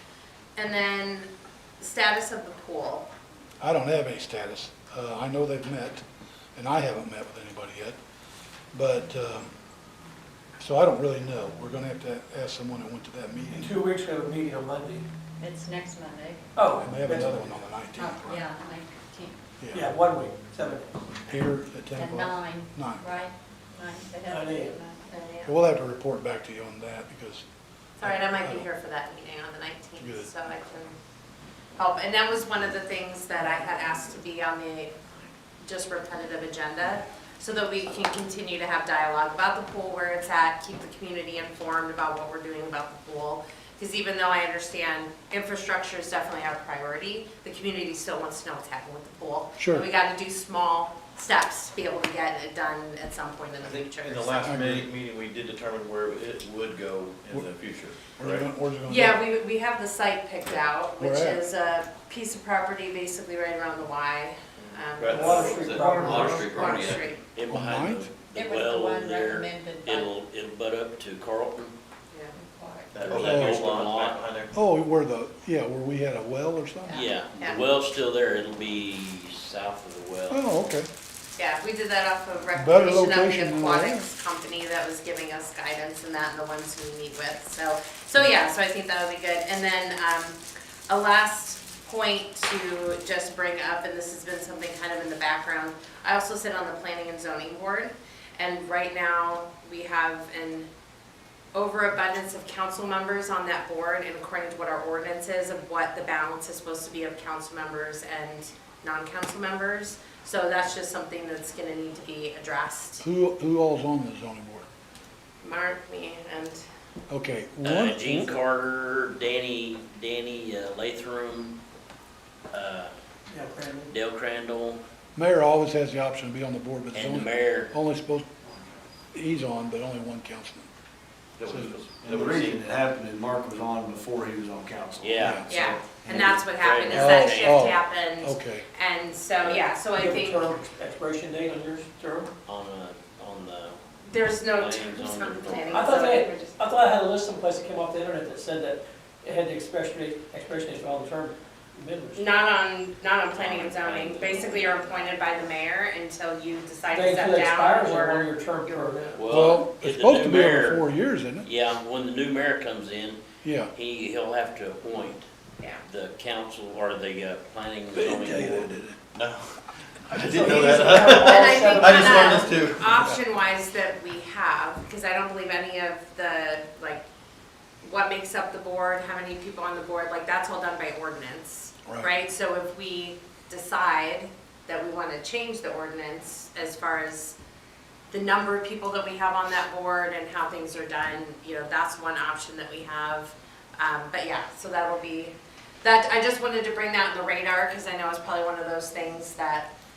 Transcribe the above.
And then status of the pool. I don't have any status. Uh, I know they've met, and I haven't met with anybody yet. But, um, so I don't really know. We're gonna have to ask someone that went to that In meeting. two weeks, we have a meeting on Monday. It's next Monday. Oh. And they have that's- another one on the nineteenth, Oh, right? Yeah, nineteenth, Yeah, one week, seven. Here at ten at o'clock. nine, Nine. right? Nine, they have to Nine be a.m. at nine. We'll have to report back to you on that, because All right, I might be here for that meeting on the nineteenth, Good. so I can help. And that was one of the things that I had asked to be on the just repetitive agenda, so that we can continue to have dialogue about the pool, where it's at, keep the community informed about what we're doing about the pool. Because even though I understand infrastructure is definitely our priority, the community still wants to know what's happening with the pool. Sure. And we got to do small steps to be able to get it done at some point in I the think future. in the so. last I agree. me- meeting, we did determine where it would go in the future, where's it correct? gonna, where's it gonna be? Yeah, we, we have the site picked out, which Where at? is a piece of property basically right around the Y. um, Right, Water that's- Street that- property. Water Street Water property, yeah. Street, In On behind ninth? the It the was the well one in there, recommended by. it'll, it'll butt up to Carlton. yeah. That Oh, that yeah. huge lot back behind there. Oh, where the, yeah, where we had a well or something? Yeah, Yeah. the well's still there, it'll be south of the well. Oh, okay. Yeah, we did that off of recommendation of location the than that. aquatics company that was giving us guidance and that, and the ones who we meet with, so, so yeah, so I think that would be good. And then, um, a last point to just bring up, and this has been something kind of in the background, I also sit on the planning and zoning board, and right now, we have an overabundance of council members on that board and according to what our ordinance is of what the balance is supposed to be of council members and non-council members. So that's just something that's gonna need to be addressed. Who, who all's on the zoning board? Mark, me, and, Okay. Uh, one- Gene Carter, Danny, Danny uh, Latham, uh, Yeah, Brandon. Dale Crandall, Mayor always has the option to be on the board, but it's and the only, mayor. only supposed, he's on, but only one councilman. That was- And the that was- reason it happened is Mark was on before he was on council. Yeah, yeah, and that's what happened, is Oh, that shift oh, happened. Okay. And so, yeah, so I Do you have a think term Expiration date on yours, term? on, uh, on the, there's no Planning terms zoning on the board. planning. I thought they- zoning, we're just- I thought I had a list someplace that came off the internet that said that it had the expiration date, expiration date for all the term members. Not on, not on planning and zoning, basically you're appointed by the mayor until you decide to They step could expire down as or. one of your term permit. Well, well, it's if the supposed to new be over mayor, four years, isn't it? yeah, when the new mayor comes in, Yeah. he, he'll have to appoint Yeah. the council or the, uh, planning and zoning board. No, I So didn't know he doesn't that. have all And I seven- think I just learned this too. option wise that we have, because I don't believe any of the, like, what makes up the board, how many people on the board, like, that's all done by ordinance, Right. right? So if we decide that we want to change the ordinance as far as the number of people that we have on that board and how things are done, you know, that's one option that we have. Um, but yeah, so that'll be, that, I just wanted to bring that on the radar, because I know it's probably one of those things that